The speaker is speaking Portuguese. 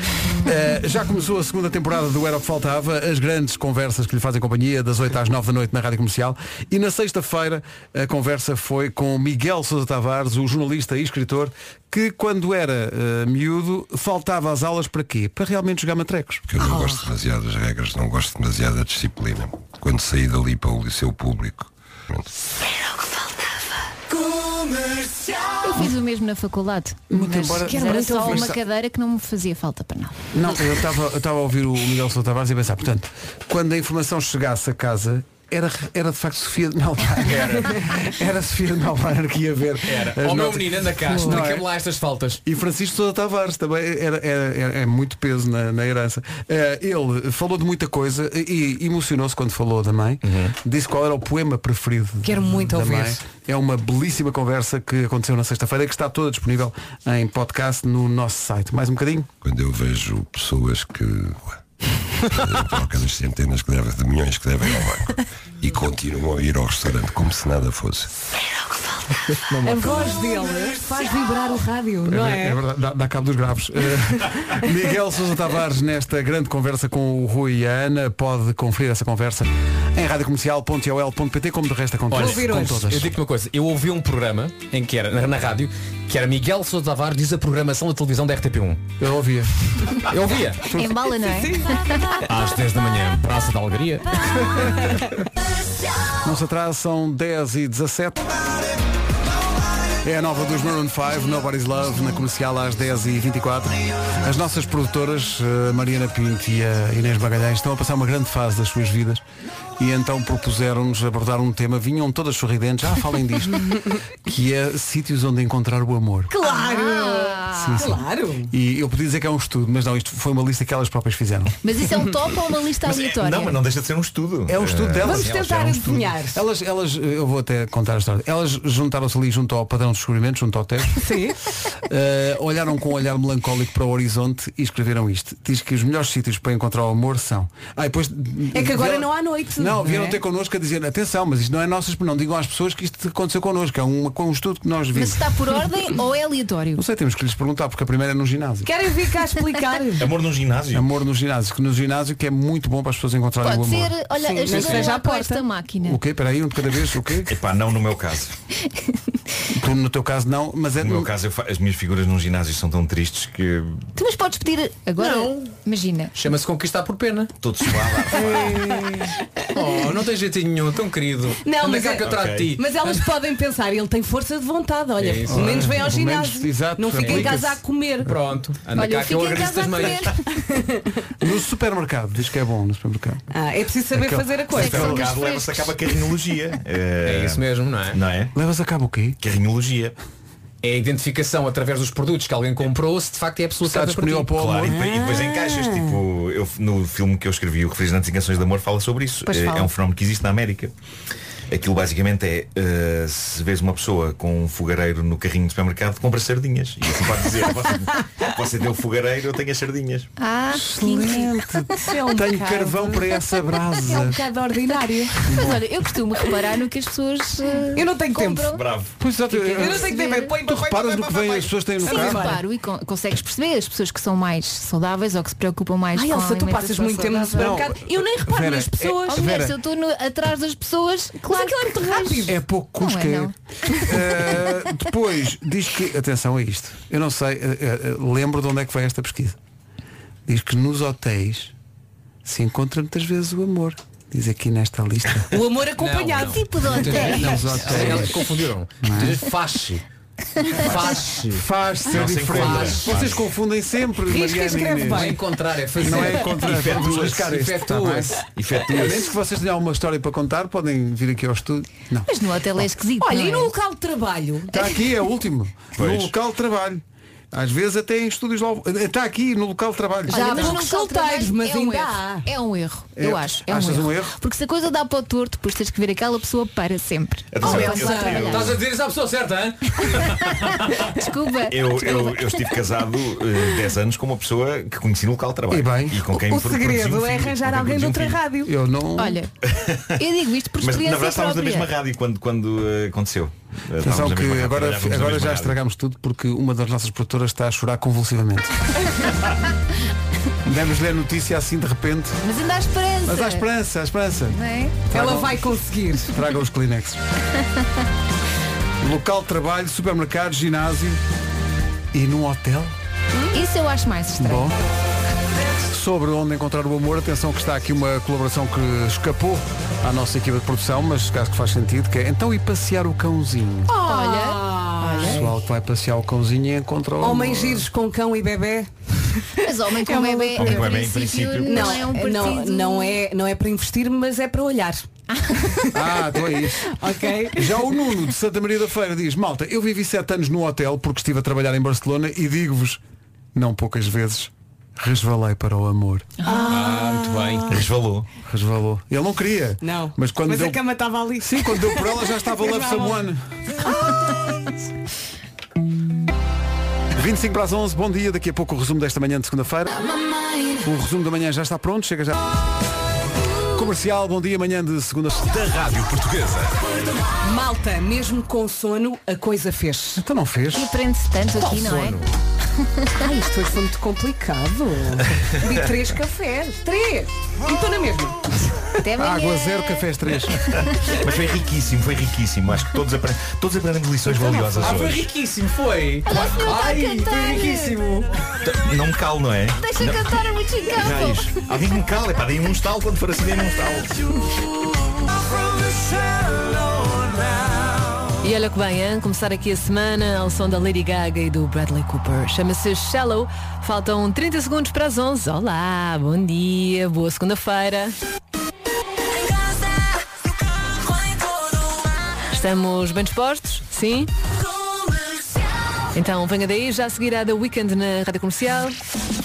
Uh, já começou a segunda temporada do Era o que Faltava, as grandes conversas que lhe fazem companhia, das 8 às 9 da noite na Rádio Comercial. E na sexta-feira a conversa foi com Miguel Sousa Tavares, o jornalista e escritor, que quando era uh, miúdo faltava às aulas para quê? Para realmente jogar matrecos. porque eu não gosto demasiado das regras, não gosto demasiado da disciplina. Quando saí dali para o liceu público, Comercial. Eu fiz o mesmo na faculdade. Muito mas embora- que Muito era só embora- uma cadeira que não me fazia falta para nada. Não, eu estava eu estava a ouvir o Miguel Sousa Tavares e a pensar, portanto, quando a informação chegasse a casa, era, era de facto Sofia de Melbourne. Era. Era Sofia de Melbourne que ia ver. Era. as Ó, meu notas. menino, anda cá, Não é? explica-me lá estas faltas. E Francisco Sousa Tavares também era, era- era- é muito peso na, na herança. Eh, ele falou de muita coisa e emocionou-se quando falou da mãe. Disse qual era o poema preferido. Uhum. Quero muito da ouvir. mãe. É uma belíssima conversa que aconteceu na sexta-feira e que está toda disponível em podcast no nosso site. Mais um bocadinho? quando eu vejo pessoas que ué, eh, trocam as centenas que devem, de milhões que devem ao banco e continuam a ir ao restaurante como se nada fosse. A voz dele faz vibrar o rádio, não ver- é? verdade, dá, dá cabo dos graves. Eh, Miguel Sousa Tavares, nesta grande conversa com o Rui e a Ana, pode conferir essa conversa em radiocomercial.ol.pt, como de resto Olha, acontece com todas. eu digo uma coisa, eu ouvi um programa em que era na, na rádio, que era Miguel Sousa Tavares diz a programação da televisão da RTP1. Eu ouvia. Eu ouvia. Embala, não é? Às 10 da manhã, Praça da Alegria. Não se atrasa, são 10 e 17. É a nova dos Maroon 5, Nobody's Love, na comercial às 10h24. As nossas produtoras, eh, Mariana Pinto e a Inês Magalhães, estão a passar uma grande fase das suas vidas e então propuseram-nos abordar um tema, vinham todas sorridentes, ah, falem disto, que é sítios onde encontrar o amor. Claro! Sim, sim. Claro! E eu podia dizer que é um estudo, mas não, isto foi uma lista que elas próprias fizeram. Mas isso é um top ou uma lista aleatória? Não, mas não deixa de ser um estudo. É um estudo delas. Vamos tentar É um estudo. adivinhar. Elas, elas, eu vou até contar a história. Elas juntaram-se ali junto ao padrão de descobrimento, junto ao teste. Sim. Eh, olharam com um olhar melancólico para o horizonte e escreveram isto. Diz que os melhores sítios para encontrar o amor são. Ah, e depois, É que agora vieram- não há noite. Não, vieram é? ter connosco a dizer, atenção, mas isto não é nossas, não digam às pessoas que isto aconteceu connosco, é um, um estudo que nós Mas vimos. está por ordem ou é aleatório? Não sei, temos que lhes perguntar, porque a primeira é no ginásio. Querem vir cá explicar? Amor num ginásio? Amor no ginásio, que no ginásio que é muito bom para as pessoas encontrarem o Pode amor. ser, olha, Sim, mas ajuda-me seja lá à com porta. esta máquina. O quê? Espera aí, um de cada vez, o quê? Epá, não no meu caso. Tu, no teu caso não, mas é No meu caso, eu fa- as minhas figuras num ginásio são tão tristes que Tu mas podes pedir agora? Imagina. Chama-se Conquistar por Pena. todo suado. Oh, não tem jeitinho nenhum, tão querido. Não, Onde é mas, que é que eu trato de ti? mas elas podem pensar, ele tem força de vontade, olha, É isso. pelo menos vem ao Pelo menos, ginásio. exato, não fica em aplica-se. casa a comer. Pronto, anda Olha, cá que eu fica em agradeço casa a das meias. comer. No supermercado, diz que é bom no supermercado. Ah, é preciso saber Aquela- fazer a coisa. Pelo caso, leva-se a cabo a carrinologia. Eh, É isso mesmo, não é? Não é? Levas a cabo o quê? Carrinologia. É a identificação através dos produtos que alguém comprou se de facto é a pessoa certa para ti. Claro, e depois, e depois encaixas, tipo, eu, no filme que eu escrevi, o Refrigerantes e Canções de Amor, fala sobre isso. Pois Eh, fala. É um fenómeno que existe na América. Aquilo basicamente é eh, se vês uma pessoa com um fogareiro no carrinho de supermercado, compra sardinhas. E assim pode dizer, você, você tem o fogareiro, eu tenho as sardinhas. Ah, Excelente. Isso é um Tenho bocado. carvão para essa brasa. É um bocado ordinário. Mas olha, eu costumo reparar no que as pessoas. eh, eu não tenho tempo. Bravo. Pois exato, eu, eu, é, tu reparas no que vem as pessoas têm no Sim, carro? reparo, e con- consegues perceber as pessoas que são mais saudáveis ou que se preocupam mais Ai, com Elsa, a tu passas alimentação muito tempo no saudável. supermercado. Eu nem reparo Vera, nas pessoas. Oh, mulher, se eu estou no- atrás das pessoas, claro que é muito um rápido. É pouco Não é, cusqueiro. não. Uh, depois diz que, atenção a isto, eu não sei, uh, uh, uh, lembro de onde é que vai esta pesquisa. Diz que nos hotéis se encontra muitas vezes o amor. Diz aqui nesta lista. O amor acompanhado. Tipo de Muitas hotéis. vezes Nos hotéis. Elas confundiram. Não é? Faz-se. Faz-se. Faz-se a Não se encontra. diferença. é Vocês Faz-se. confundem sempre. Risca, Mariana e escreve Inês. bem. Encontrar é fazer. Não é encontrar. Efetua-se. Vamos buscar este, tá bem? Efetua-se. Efetua-se. A menos que vocês tenham alguma história para contar, podem vir aqui ao estúdio. Não. Mas no hotel é esquisito. Olha, não e no é? local de trabalho? Está aqui, é o último. Pois. No local de trabalho. Às vezes até em estúdios lá. Está aqui, no local de trabalho. Olha, mas há no solteiros, solteiros, mas é um ainda erro. há. É um erro, É- eu acho. É achas um, erro. um erro? Porque se a coisa dá para o torto, depois tens que ver aquela pessoa para sempre. Atenção, Oh, eu- Elsa, eu- eu- Estás a dizer isso à pessoa certa, hein? Desculpa. Eu, eu, Desculpa. eu estive casado eh, 10 anos com uma pessoa que conheci no local de trabalho. E bem. com quem produ- O produzi segredo um é filho, arranjar com quem alguém de produzi um outra filho. rádio. Eu não. Olha, eu digo isto por Mas na experiência verdade estávamos na própria. mesma rádio quando, quando eh, aconteceu. Eh, estávamos Atenção na mesma que rádio, agora, trabalhávamos na agora mesma já rádio. estragamos tudo porque uma das nossas produtoras está a chorar convulsivamente. Demos-lhe a notícia assim de repente. Mas ainda há esperança. Mas há esperança, Tá há esperança. Não é? Ela vai conseguir. Traga os Kleenex. Local de trabalho, supermercado, ginásio e num hotel. Isso eu acho mais estranho. Bom. Sobre onde encontrar o amor, atenção que está aqui uma colaboração que escapou à nossa equipa de produção, mas que acho que faz sentido, que é então e passear o cãozinho. Olha. O pessoal que vai passear o cãozinho e encontra o Homens amor. giros com cão e bebê. Mas homem com É uma bebê, Homem com bebé, em em princípio, princípio, não é um partido. não, não é, não é para investir, mas é para olhar. Ah, estou a isso. Ok? Já o Nuno de Santa Maria da Feira diz, malta, eu vivi sete anos no hotel porque estive a trabalhar em Barcelona e digo-vos, não poucas vezes, resvalei para o amor. Ah, muito bem. Resvalou. Resvalou. Ele não queria. Não. Mas quando mas deu... a cama estava ali. Sim, quando deu por ela já estava leve Samuano. Ah! 25 para as 11, bom dia. Daqui a pouco o resumo desta manhã de segunda-feira. O resumo da manhã já está pronto, chega já. Comercial, bom dia, manhã de segunda Da Rádio Portuguesa. Malta, mesmo com sono, a coisa fez. Então não fez? E aprende-se tanto aqui, não é? Ah, isto hoje foi muito complicado. De três cafés. Três! E estou na mesma. Até amanhã. Água zero, cafés 3. Mas foi riquíssimo, foi riquíssimo. Acho que todos, apre- todos aprendemos lições Então valiosas Ah, foi hoje. riquíssimo, foi. tá Ai, foi riquíssimo. é Não me calo, não é? Deixa não... cantar o Já Chicago. isso. Alguém que me cala, é pá, dei um estalo quando for assim, dei um estalo. E olha que bem, hein? começar aqui a semana ao som da Lady Gaga e do Bradley Cooper. Chama-se Shallow. Faltam 30 segundos para as 11. Olá, bom dia, boa segunda-feira. Estamos bem dispostos? Sim? Então venha daí, já a seguir a The Weekend na Rádio Comercial.